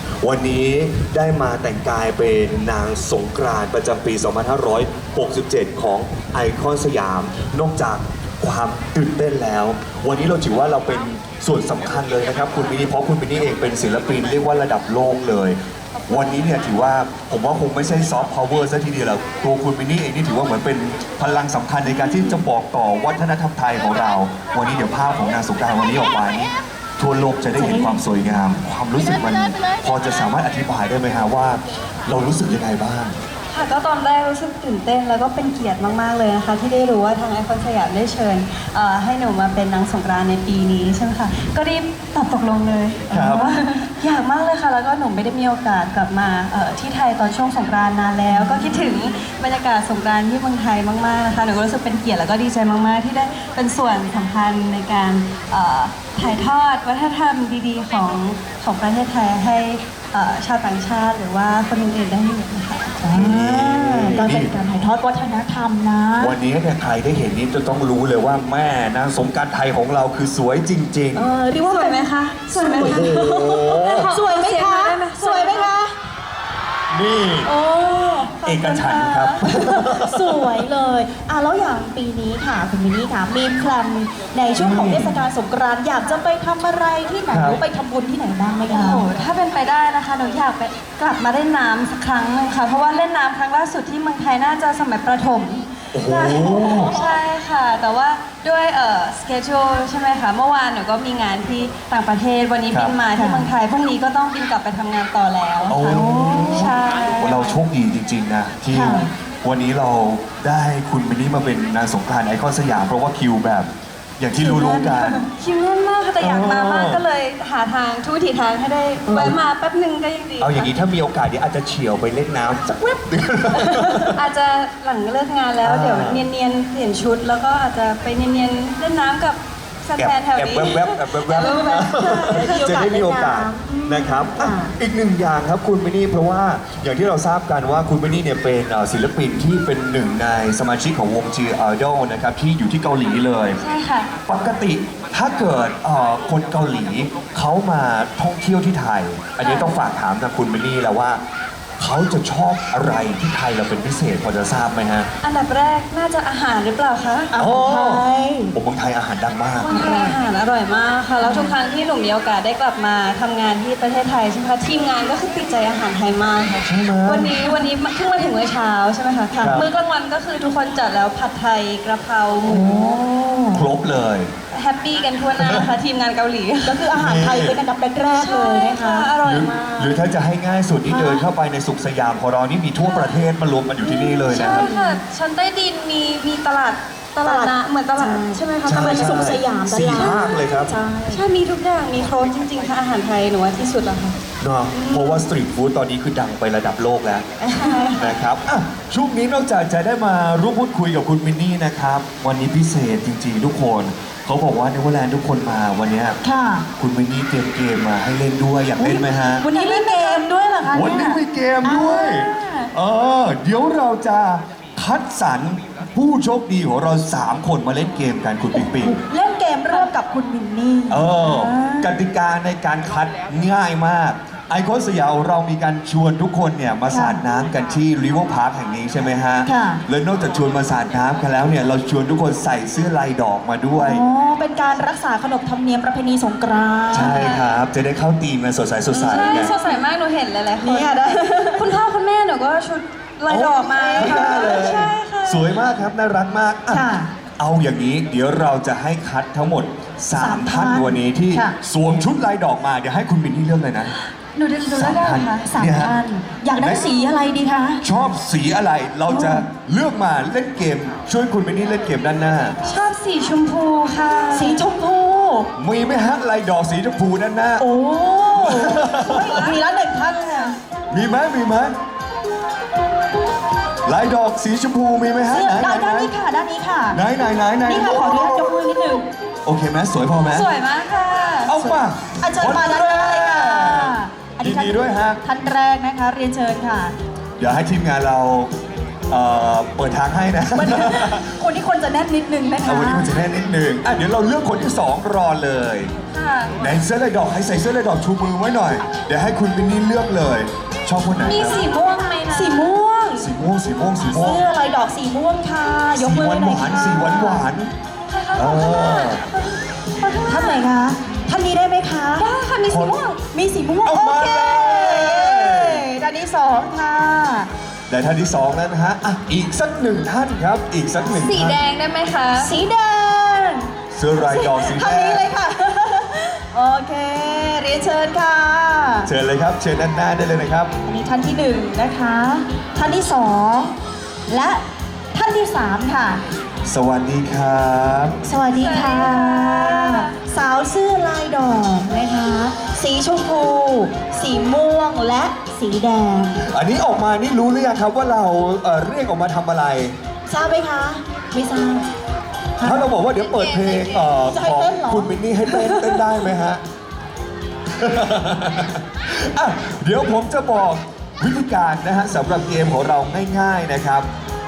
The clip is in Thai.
วันนี้ได้มาแต่งกายเป็นนางสงกรานต์ประจำปี 2567 ของไอคอนสยาม นอกจากความตื่นเต้นแล้ว วันนี้เราถือว่าเราเป็นส่วนสำคัญเลยนะครับ คุณมินี่เพราะคุณมินี่เองเป็นศิลปินเรียกว่าระดับโลกเลย วันนี้เนี่ยถือว่าผมว่าคงไม่ใช่ซอฟต์พาวเวอร์ซะทีเดียวแล้วตัวคุณมินี่เองนี่ถือว่าเหมือนเป็นพลังสำคัญในการที่จะบอกต่อวัฒนธรรมไทยของเรา วันนี้เดี๋ยวภาพของนางสงกรานต์วันนี้ออกไป ทั่วโลกจะได้เห็นความสวยงาม ความรู้สึกมัน พอจะสามารถอธิบายได้ไหมฮะว่า เรารู้สึกยังไงบ้าง ค่ะก็ตอนแรกรู้สึกตื่นเต้นแล้วก็เป็นเกียรติมาก ๆ เลยนะคะ ที่ได้รู้ว่าทางไอคอนสยามได้เชิญเอ่อให้หนูมาเป็นนางสงกรานต์ในปีนี้ใช่ไหมคะก็รีบตอบตกลงเลยครับเพาะว่า อยากมากเลยค่ะ แล้วก็หนูไม่ได้มีโอกาสกลับมาเอ่อที่ไทยตอนช่วงสงกรานต์นานแล้ว ก็คิดถึงบรรยากาศสงกรานต์ที่เมืองไทยมากๆนะคะหนูก็รู้สึกเป็นเกียรติแล้วก็ดีใจมากๆ ที่ได้เป็นส่วนสำคัญในการเอ่อถ่ายทอดวัฒนธรรมดีๆ ของของประเทศไทยให้เอ่อชาวต่างชาติ หรือว่าคนอื่นๆได้เห็นนะคะ อ่า ก็เป็นการถ่ายทอดวัฒนธรรมนะ วันนี้เนี่ยใครได้เห็นนี้จะต้องรู้เลยว่าแม่นางสงกรารไทยของเราคือสวยจริงเออเรียกว่าสวยไหมคะ สวยไหมๆโอ้คะโหสวยไหมคะ สวยไหมคะ นี่ โอ้เอกฉันท์ครับสวยเลยอะแล้วอย่างปีนี้ค่ะคุณมินนี่ค่ะมีแพลนในช่วงของเทศกาลสงกรานต์อยากจะไปทำอะไรที่ไหนครับ หรือไปทำบุญที่ไหนบ้างไหมโอ้คะ โหถ้าเป็นไปได้นะคะหนูอยากไปกลับมาเล่นน้ำสักครั้งหนึงค่ะ เพราะว่าเล่นน้ำครั้งล่าสุดที่เมืองไทยน่าจะสมัยประถม โอ้โห ใช่ค่ะค่ะ แต่ว่าด้วยเอ่อสเกจ e ใช่ไหมคะ เมื่อวานหนูก็มีงานที่ต่างประเทศ วันนี้ครับ บินมาที่เมืองไทย พรุ่งนี้ก็ต้องบินกลับไปทำงานต่อแล้วโอ้ค่ะใช่ เราโชคดีจริง ๆ นะ ที่ค่ะวันนี้เราได้คุณมินนี่มาเป็นนางสงกรานต์ไอคอนสยามเพราะว่าคิวแบบ อย่างที่รู้ๆกัน คิวแน่นมากค่ะแต่อยากมามากเออก็เลยหาทางทุกวิถีทางให้ได้แวะมาแป๊บหนึ่งก็ยังดีเอาอย่างนี้ถ้ามีโอกาสเดี๋ยวอาจจะเฉียวไปเล่นน้ำสักแวบหนึงอาจจะหลังเลิกงานแล้วอ่าเดี๋ยวเนียนๆเปลี่ยนชุด แล้วก็อาจจะไปเนียนๆเล่นน้ำกับ แฟแอบนๆแถวแอบนี้ แวบๆแอบแวบแอบแวบๆๆจะได้มีโอกาสนะครับอะอีกหนึ่งอย่างครับคุณมินนี่เพราะว่าอย่างที่เราทราบกันว่าคุณมินนี่เนี่ยเป็นเอ่อศิลปินที่เป็นหนึ่งในสมาชิกของวง G Idol นะครับที่อยู่ที่เกาหลีเลย ใช่ค่ะ ปกติถ้าเกิดเอ่อคนเกาหลีเขามาท่องเที่ยวที่ไทย อันนี้ต้องฝากถามทางคุณมินนี่แล้วว่า เขาจะชอบอะไรที่ไทยเราเป็นพิเศษพอจะทราบไหมฮะอันดับแรกน่าจะอาหารหรือเปล่าคะอาหารไทยผมเมืองไทยอาหารดังมาก คนไทยอาหารอร่อยมากค่ะ แล้วทุกครั้งที่หนูมีโอกาสได้กลับมาทำงานที่ประเทศไทยใช่ไหมคะทีมงานก็คือติดใจอาหารไทยมากค่ะใช่ไหมวันนี้วันนี้เพิ่งมาถึงเมื่อเช้าใช่ไหมคะครับ มื้อกลางวันก็คือทุกคนจัดแล้วผัดไทยกระเพราหมู ครบเลย แฮปปี้กันทั่วหน้าค่ะทีมงานเกาหลี ก็คืออาหารไทยเป็นอันดับแรกๆเลยนะคะ อร่อหยรือมาก หรือถ้าจะให้ง่ายสุดที่เดินเข้าไปในสุขสยามของเรานี่มีทั่วประเทศมารวมกันอยู่ที่นี่เลยนะใช่ครับค่ะ ชั้นใต้ดินมีมีตลาดตลาดนะเหมือนตลาดใช่ไหมคะใช่ตลาดเป็นสุขสยามสี่ตลาดภาคเลยครับใช่ใช่มีทุกอย่างมีครบจริงๆค่ะอาหารไทยหนูว่าที่สุดแล้วค่ะเนาะเพราะว่าสตรีทฟู้ดตอนนี้คือดังไประดับโลกแล้วนะครับอะช่วงนี้นอกจากจะได้มาร่วมพูดคุยกับคุณมินนี่นะครับ วันนี้พิเศษจริงๆทุกคน เขาบอกว่าในวันแลนด์ทุกคนมาวันเนี้ยค่ะคุณมินนี่เตรียมเกมมาให้เล่นด้วยอยากเล่นไหมฮะ วันนี้มีเกมด้วยเหรอคะวันนี้เยมีเกมด้วยอ่าเออ เดี๋ยวเราจะคัดสรรผู้โชคดีของเรา 3 คนมาเล่นเกมกันคุณปิงปิงเล่นเกมร่วมกับคุณมินนี่ เออกติกาในการคัดง่ายมาก ไอคอนสยามเรามีการชวนทุกคนเนี่ยมาสาดน้ำกันที่ริเวอร์พาร์คแห่งนี้ใช่ไหมฮะค่ะ แล้วนอกจากชวนมาสาดน้ำกันแล้วเนี่ยเราชวนทุกคนใส่เสื้อลายดอกมาด้วย อ๋อ เป็นการรักษาขนบธรรมเนียมประเพณีสงกรานต์ใช่ครับ จะได้เข้าตีมกันสดใสสดใสใช่ไง สดใสมากหนูเห็นหลายๆคนเนี่ยได้คุณพ่อคุณแม่หนูก็ชุดลายดอกมาไม่น่าเลยใช่ค่ะ สวยมากครับน่ารักมากอะค่ะเอาอย่างนี้เดี๋ยวเราจะให้คัดทั้งหมด สาม3 ท่านท่านวันนี้ที่ค่ะ สวมชุดลายดอกมา เดี๋ยวให้คุณบินที่เลือกเลยนะ หนูดูดูแล้วได้เหรอคะสามเนี่ยฮะท่านอยากได้สีอะไรดีคะ ชอบสีอะไรเราจะเลือกมาเล่นเกม ช่วยคุณบินนี่เล่นเกมด้านหน้า ชอบสีชมพูค่ะ สีชมพู มีไหมฮะลายดอกสีชมพูด้านหน้า โอ้มีละหนึ่งท่านเนี่ยมีไหมมีไหมลายดอกสีชมพูมีไหมฮะเสื้อไหนด้านไหนด้านนี้ค่ะด้านนี้ค่ะ ไหนไหนไหนไหนนี่ค่ะขออนุญาตยกมือนิดนึง โอเคไหมสวยพอไหมสวยมากค่ะ เอามาอาเชิญมาด้านหน้าเลยค่ะ อันยินี้นท่านดีด้วยฮะ ท่านแรกนะคะ เรียนเชิญค่ะเดี๋ยวให้ทีมงานเราเอ่อเปิดทางให้นะมันคนที่คนจะแน่นนิดนึงนะคะเอาวันนี้มันจะแน่นิดนึงอะเดี๋ยวเราเลือกคนที่สองรอเลยค่ะ ไหนเสื้อลายดอกใครใส่เสื้อลายดอกชูมือไว้หน่อย เดี๋ยวให้คุณวินนี่เลือกเลย ชอบคนไหนมีครับสีม่วงไหมนะสีม่วง สีม่วงสีม่วงสีม่วงเสื้อลายดอกสีม่วงค่ะ ยกสีมือหวานหน่หอยวานค่ะสีหวานหวานเออท่านไหนคะ ท่านนี้ได้ไหมคะ ได้ค่ะ มีสีม่วง มีสีม่วง เอาโอมาเคเลย ด้านที่สองค่ะแต่ท่านที่สองแล้วนะฮะอะอีกสักหนึ่งท่านครับ อีกสักหนึ่งสีท่านแดงได้ไหมคะ สีแดงเสื้อลายดอกสีทาแดงนี้งเลยค่ะ โอเค เรียนเชิญค่ะ เชิญเลยครับ เชิญด้านหน้าได้เลยนะครับ อันนี้ท่านที่หนึ่งนะคะ ท่านที่สองและท่านที่สามค่ะ สวัสดีครับ สวัสดีค่ะ สวัสดีค่ะ สาวเสื้อ สีม่วงและสีแดง อันนี้ออกมานี่รู้หรือยังครับว่าเราเอ่อเรียกออกมาทำอะไร ทราบไหมคะ ไม่ทราบ ถ้าเราบอกว่าเดี๋ยวเปิดเพลงเอ่อจะให้ของเต้นเหรอ คุณมินนี่ให้เต้นเต้นได้ไหมฮะ อะเดี๋ยวผมจะบอกวิธีการนะฮะสำหรับเกมของเราง่าย ๆนะครับ